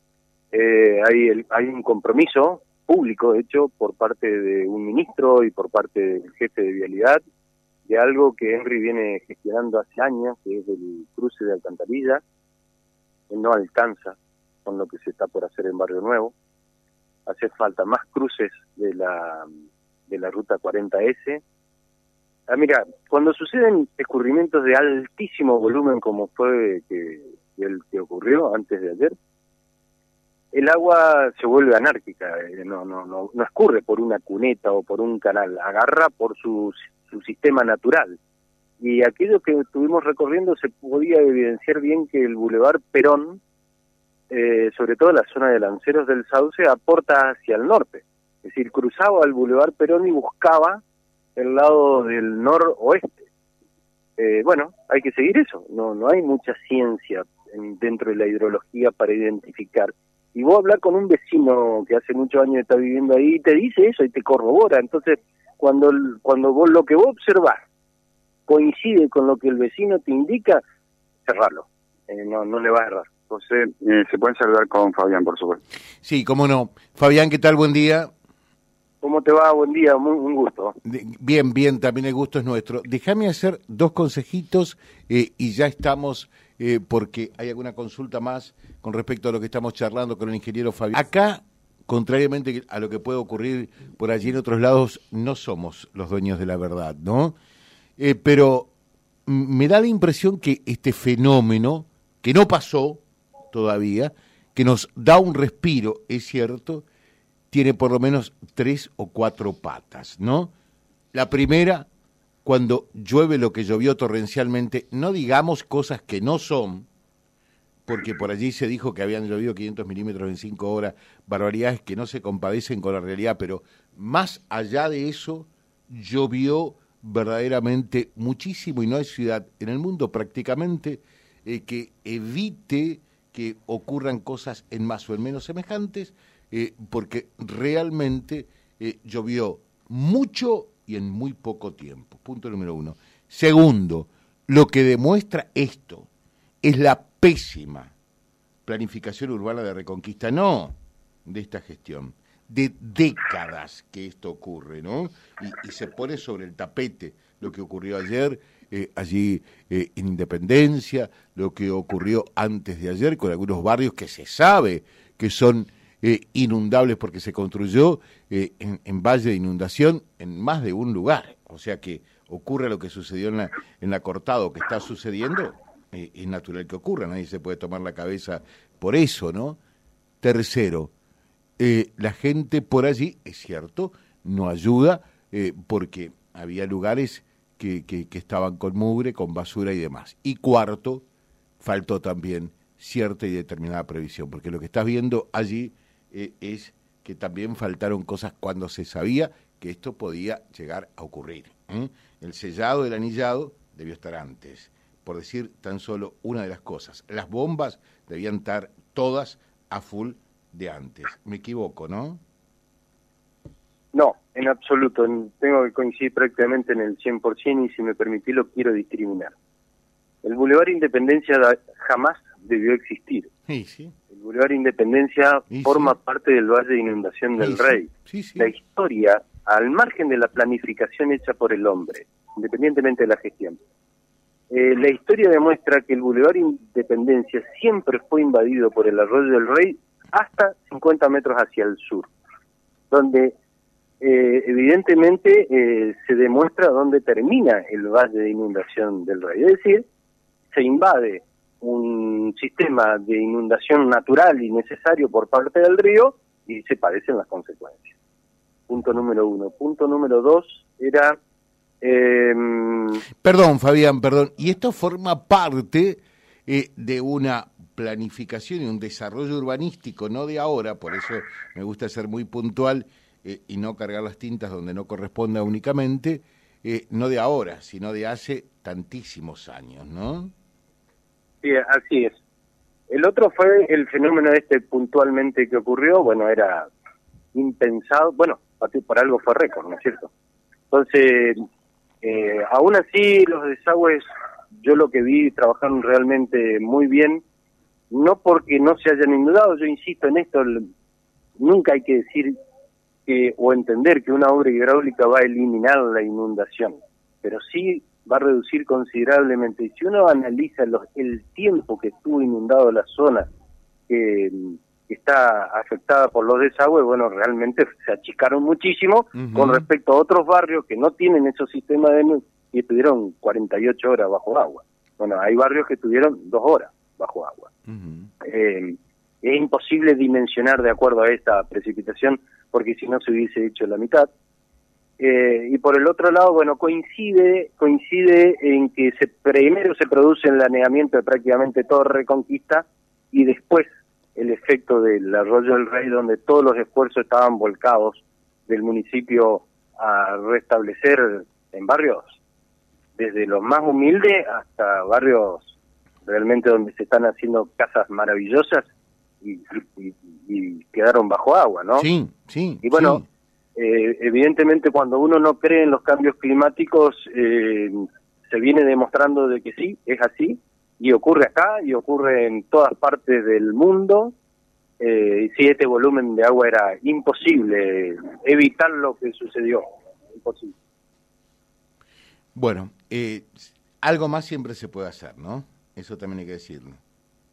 Eh, hay, el, hay un compromiso público, hecho, por parte de un ministro y por parte del jefe de vialidad, de algo que Henry viene gestionando hace años, que es el cruce de alcantarilla. Él no alcanza con lo que se está por hacer en Barrio Nuevo. Hace falta más cruces de la, de la ruta 40S. Ah, mira, cuando suceden escurrimientos de altísimo volumen como fue que, el que ocurrió antes de ayer, el agua se vuelve anárquica, eh, no, no, no, no escurre por una cuneta o por un canal, agarra por su, su sistema natural. Y aquello que estuvimos recorriendo se podía evidenciar bien que el Boulevard Perón eh, sobre todo la zona de Lanceros del Sauce, aporta hacia el norte. Es decir, cruzaba el Boulevard Perón y buscaba el lado del noroeste. Eh, bueno, hay que seguir eso. No, no hay mucha ciencia dentro de la hidrología para identificar. Y vos hablar con un vecino que hace muchos años está viviendo ahí y te dice eso y te corrobora. Entonces, cuando, cuando vos lo que vos observás coincide con lo que el vecino te indica, cerralo. Eh, no, no le va a errar. José, eh, se pueden saludar con Fabián, por supuesto. Sí, cómo no. Fabián, ¿qué tal? Buen día. ¿Cómo te va? Buen día, Muy, un gusto. bien, bien, también el gusto es nuestro. Déjame hacer dos consejitos eh, y ya estamos, eh, porque hay alguna consulta más con respecto a lo que estamos charlando con el ingeniero Fabián. Acá, contrariamente a lo que puede ocurrir por allí en otros lados, no somos los dueños de la verdad, ¿no? pero me da la impresión que este fenómeno, que no pasó, todavía, que nos da un respiro, es cierto, tiene por lo menos tres o cuatro patas, ¿no? La primera, cuando llueve lo que llovió torrencialmente, no digamos cosas que no son, porque por allí se dijo que habían llovido 500 milímetros en cinco horas, barbaridades que no se compadecen con la realidad, pero más allá de eso, llovió verdaderamente muchísimo y no hay ciudad en el mundo prácticamente eh, que evite que ocurran cosas en más o en menos semejantes, eh, porque realmente eh, llovió mucho y en muy poco tiempo. Punto número uno. Segundo, lo que demuestra esto es la pésima planificación urbana de Reconquista, no de esta gestión, de décadas que esto ocurre, ¿no? Y, se pone sobre el tapete lo que ocurrió ayer eh, allí eh, en Independencia, lo que ocurrió antes de ayer con algunos barrios que se sabe que son eh, inundables porque se construyó en, en, valle de inundación en más de un lugar. O sea que ocurre lo que sucedió en la, en la Cortado, que está sucediendo, es natural que ocurra, nadie se puede tomar la cabeza por eso, ¿no? Tercero, la gente por allí, es cierto, no ayuda porque había lugares que, que, estaban con mugre, con basura y demás. Y cuarto, faltó también cierta y determinada previsión, porque lo que estás viendo allí eh, es que también faltaron cosas cuando se sabía que esto podía llegar a ocurrir. El sellado del anillado debió estar antes, por decir tan solo una de las cosas. Las bombas debían estar todas a full de antes. Me equivoco, ¿no? No, en absoluto. Tengo que coincidir prácticamente en el 100% y si me permitís lo quiero discriminar. El Boulevard Independencia jamás debió existir. Sí, sí. El Boulevard Independencia forma parte del Valle de Inundación del Rey. La historia, al margen de la planificación hecha por el hombre, independientemente de la gestión, eh, la historia demuestra que el Boulevard Independencia siempre fue invadido por el Arroyo del Rey hasta 50 metros hacia el sur, donde eh, evidentemente eh, se demuestra dónde termina el valle de inundación del Rey. Es decir, se invade un sistema de inundación natural y necesario por parte del río y se padecen las consecuencias. Punto número uno. Punto número dos era... Eh, perdón, Fabián, perdón. Y esto forma parte eh, de una planificación y un desarrollo urbanístico, no de ahora, por eso me gusta ser muy puntual eh, y no cargar las tintas donde no corresponda únicamente, eh, no de ahora, sino de hace tantísimos años, ¿no? Sí, así es. El otro fue el fenómeno este puntualmente que ocurrió, bueno, era impensado, bueno, por algo fue récord, ¿no es cierto? Entonces, eh, aún así los desagües, yo lo que vi, trabajaron realmente muy bien, no porque no se hayan inundado, yo insisto en esto, nunca hay que decir que o entender que una obra hidráulica va a eliminar la inundación, pero sí va a reducir considerablemente. Y si uno analiza los, el tiempo que estuvo inundado la zona que, está afectada por los desagües, bueno, realmente se achicaron muchísimo con respecto a otros barrios que no tienen esos sistemas de y estuvieron 48 horas bajo agua. Bueno, hay barrios que tuvieron dos horas bajo agua. Eh, es imposible dimensionar de acuerdo a esta precipitación porque si no se hubiese hecho la mitad. Eh, y por el otro lado, bueno, coincide coincide en que se, primero se produce el aneamiento de prácticamente toda Reconquista y después el efecto del arroyo del Rey, donde todos los esfuerzos estaban volcados del municipio a restablecer en barrios, desde los más humildes hasta barrios realmente donde se están haciendo casas maravillosas y, quedaron bajo agua, ¿no? Sí, sí. Y bueno, eh, evidentemente cuando uno no cree en los cambios climáticos, eh, se viene demostrando de que sí, es así, y ocurre acá, y ocurre en todas partes del mundo. Eh, y si este volumen de agua era imposible evitar lo que sucedió, imposible. Bueno, algo más siempre se puede hacer, ¿no? Eso también hay que decirlo.